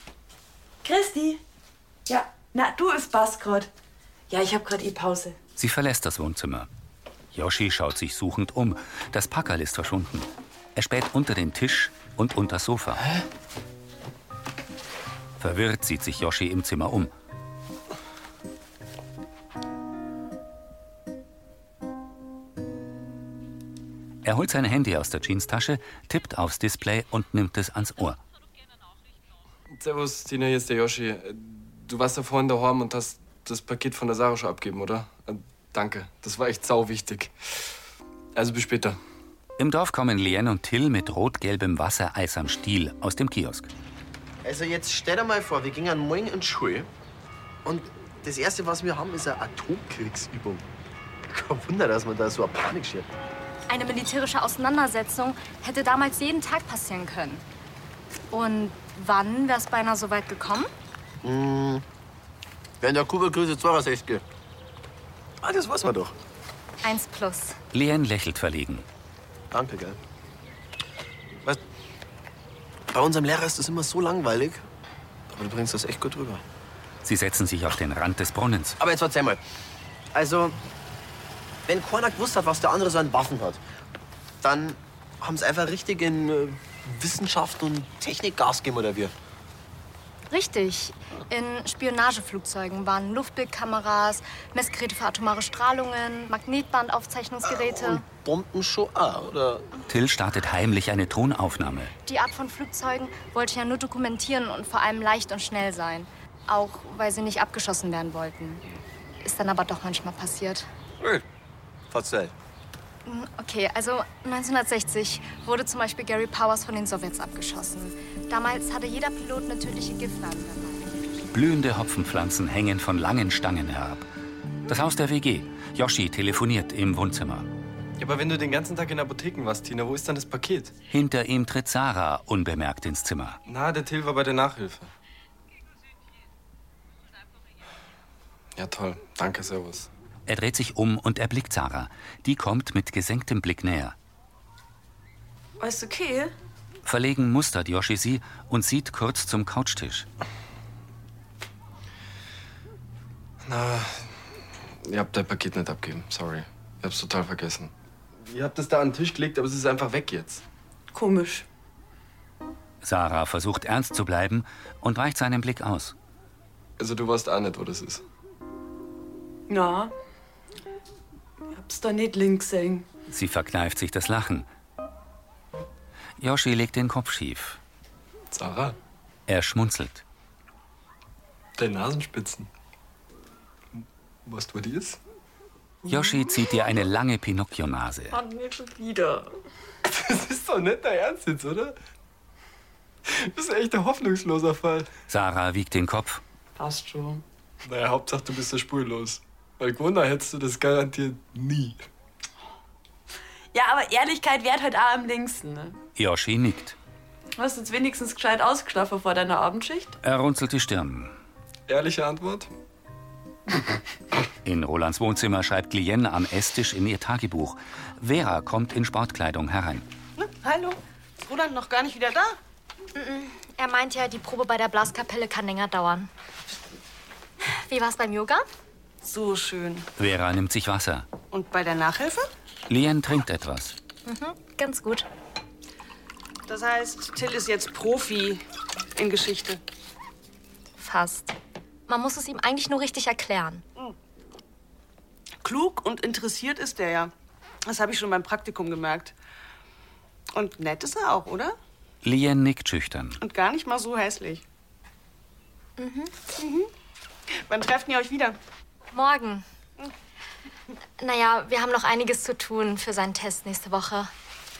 Christi. Ja, na, du, es passt grad. Ja, ich hab grad eh Pause. Sie verlässt das Wohnzimmer. Yoshi schaut sich suchend um. Das Packerl ist verschwunden. Er späht unter den Tisch, und unters Sofa. Verwirrt sieht sich Joschi im Zimmer um. Er holt sein Handy aus der Jeanstasche, tippt aufs Display und nimmt es ans Ohr. Servus, Tina, hier ist der Yoshi. Du warst ja vorhin daheim und hast das Paket von der Sarah schon abgeben, oder? Äh, Danke, das war echt sau wichtig. Also bis später. Im Dorf kommen Lien und Till mit rot-gelbem Wassereis am Stiel aus dem Kiosk. Also jetzt stell dir mal vor, wir gingen morgen in die Schule und das Erste, was wir haben, ist eine Atomkriegsübung. Kein Wunder, dass man da so eine Panik schiebt. Eine militärische Auseinandersetzung hätte damals jeden Tag passieren können. Und wann wäre es beinahe so weit gekommen? Mmh. Während der Kugelgröße 62 geht. Ah, das weiß man doch. Eins plus. Lien lächelt verlegen. Danke, gell. Weißt, bei unserem Lehrer ist es immer so langweilig, aber du bringst das echt gut rüber. Sie setzen sich auf den Rand des Brunnens. Aber jetzt erzähl mal. Also, wenn keiner gewusst hat, was der andere so an Waffen hat, dann haben sie einfach richtig in äh, Wissenschaft und Technik Gas gegeben, oder wir. Richtig. In Spionageflugzeugen waren Luftbildkameras, Messgeräte für atomare Strahlungen, Magnetbandaufzeichnungsgeräte. Bomben schon auch, oder? Till startet heimlich eine Tonaufnahme. Die Art von Flugzeugen wollte ja nur dokumentieren und vor allem leicht und schnell sein. Auch weil sie nicht abgeschossen werden wollten. Ist dann aber doch manchmal passiert. Hey, Verzähl. Hm, Okay, also 1960 wurde zum Beispiel Gary Powers von den Sowjets abgeschossen. Damals hatte jeder Pilot eine tödliche Giftladung dabei. Blühende Hopfenpflanzen hängen von langen Stangen herab. Das Haus der WG. Yoshi telefoniert im Wohnzimmer. Ja, aber wenn du den ganzen Tag in Apotheken warst, Tina, wo ist dann das Paket? Hinter ihm tritt Sarah unbemerkt ins Zimmer. Na, der Till war bei der Nachhilfe. Ja, toll. Danke, Servus. Er dreht sich um und erblickt Sarah. Die kommt mit gesenktem Blick näher. Alles okay? Verlegen mustert Yoshi sie und sieht kurz zum Couchtisch. Na, ihr habt dein Paket nicht abgegeben. Sorry. Ich hab's total vergessen. Ihr habt es da an den Tisch gelegt, aber es ist einfach weg jetzt. Komisch. Sarah versucht ernst zu bleiben und weicht seinen Blick aus. Also du weißt auch nicht, wo das ist. Na, ich hab's da nicht links sehen. Sie verkneift sich das Lachen. Yoshi legt den Kopf schief. Sarah? Er schmunzelt. Deine Nasenspitzen. Weißt du, wo die ist? Yoshi zieht ihr eine lange Pinocchio-Nase. Mann, mir schon wieder. Das ist doch nicht dein Ernst jetzt, oder? Das ist echt ein hoffnungsloser Fall. Sarah wiegt den Kopf. Passt schon. Naja, Hauptsache, du bist ja spurlos. Weil Gunnar hättest du das garantiert nie. Ja, aber Ehrlichkeit wert halt auch am längsten. Ne? Yoshi nickt. Hast jetzt wenigstens gescheit ausgeschlafen vor deiner Abendschicht? Er runzelt die Stirn. Ehrliche Antwort? In Rolands Wohnzimmer schreibt Lien am Esstisch in ihr Tagebuch. Vera kommt in Sportkleidung herein. Ne? Hallo? Ist Roland noch gar nicht wieder da? Er meint ja, die Probe bei der Blaskapelle kann länger dauern. Wie war's beim Yoga? So schön. Vera nimmt sich Wasser. Und bei der Nachhilfe? Lien trinkt etwas. Mhm, ganz gut. Das heißt, Till ist jetzt Profi in Geschichte. Fast. Man muss es ihm eigentlich nur richtig erklären. Klug und interessiert ist er ja. Das habe ich schon beim Praktikum gemerkt. Und nett ist er auch, oder? Lien nickt schüchtern. Und gar nicht mal so hässlich. Mhm. Mhm. Wann trefft ihr euch wieder? Morgen. Naja, wir haben noch einiges zu tun für seinen Test nächste Woche.